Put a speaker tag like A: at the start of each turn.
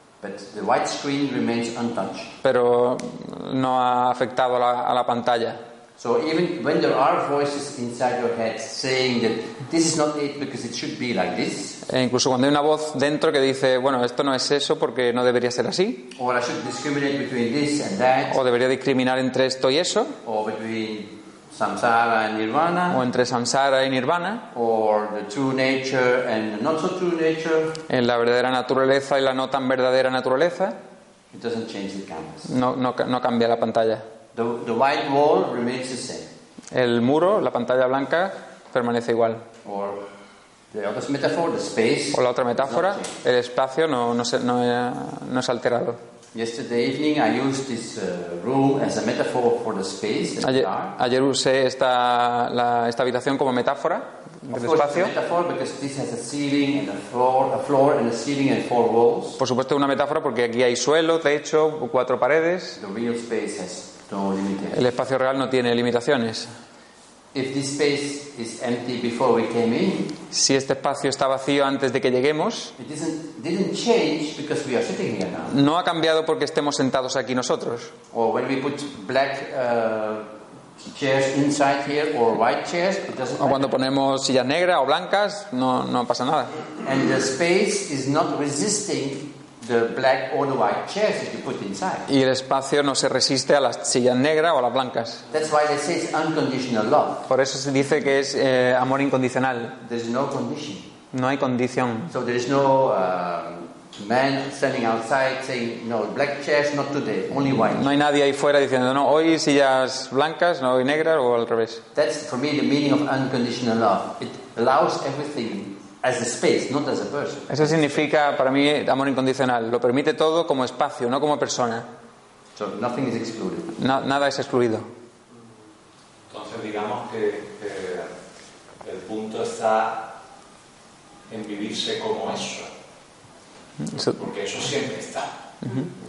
A: but the white screen remains untouched.
B: pero no ha afectado a la, a la pantalla.
A: So even when there are voices inside your head saying that this is not it because it should be like this,
B: E incluso cuando hay una voz dentro que dice, bueno, esto no es eso porque no debería ser así,
A: or I should discriminate between this and that,
B: o debería discriminar entre esto y eso,
A: or between samsara and nirvana,
B: o entre samsara y nirvana,
A: or the true nature and the not so true nature,
B: en la verdadera naturaleza y la no tan verdadera naturaleza,
A: It doesn't change the canvas.
B: no, no, ca- no cambia la pantalla.
A: The, the white wall remains the same.
B: El muro, la pantalla blanca, permanece igual.
A: Or the other metaphor, the space.
B: O la otra metáfora, el espacio no, no, se- no, eh, no es alterado.
A: Yesterday evening I used this uh, room as a metaphor for the space, the
B: Ayer,
A: dark.
B: ayer usé esta, la- esta habitación como metáfora
A: Of course,
B: del
A: it's a
B: espacio.
A: metaphor because this has a ceiling and a floor, a floor and a ceiling and four walls.
B: Por supuesto, una metáfora porque aquí hay suelo, techo, cuatro paredes.
A: The real space has no
B: El
A: limitation.
B: espacio real no tiene limitaciones.
A: If this space is empty before we came in,
B: Si este espacio está vacío antes de que lleguemos,
A: it isn't, didn't change because we are sitting here now.
B: no ha cambiado porque estemos sentados aquí nosotros.
A: Or when we put black uh, chairs inside here or white chairs, it doesn't
B: O cuando
A: matter.
B: ponemos sillas negras o blancas, no, no pasa nada.
A: And the space is not resisting the black or the white chairs that you put inside.
B: Y el espacio no se resiste a las sillas negras o a las blancas.
A: That's why they say it's unconditional love.
B: Por eso se dice que es eh, amor incondicional.
A: There's no condition.
B: No hay condición.
A: So there is no um, man standing outside saying, no, black chairs not today, only white.
B: No hay nadie ahí fuera diciendo, no, hoy sillas blancas, no hoy negras o al revés.
A: That's for me the meaning of unconditional love. It allows everything as a space, not as a person.
B: Eso significa para mí amor incondicional. Lo permite todo como espacio, no como persona.
A: So nothing is excluded.
B: Na- nada es excluido.
C: Entonces digamos que eh, el punto está en vivirse como eso,
B: Eso-
C: porque eso siempre está.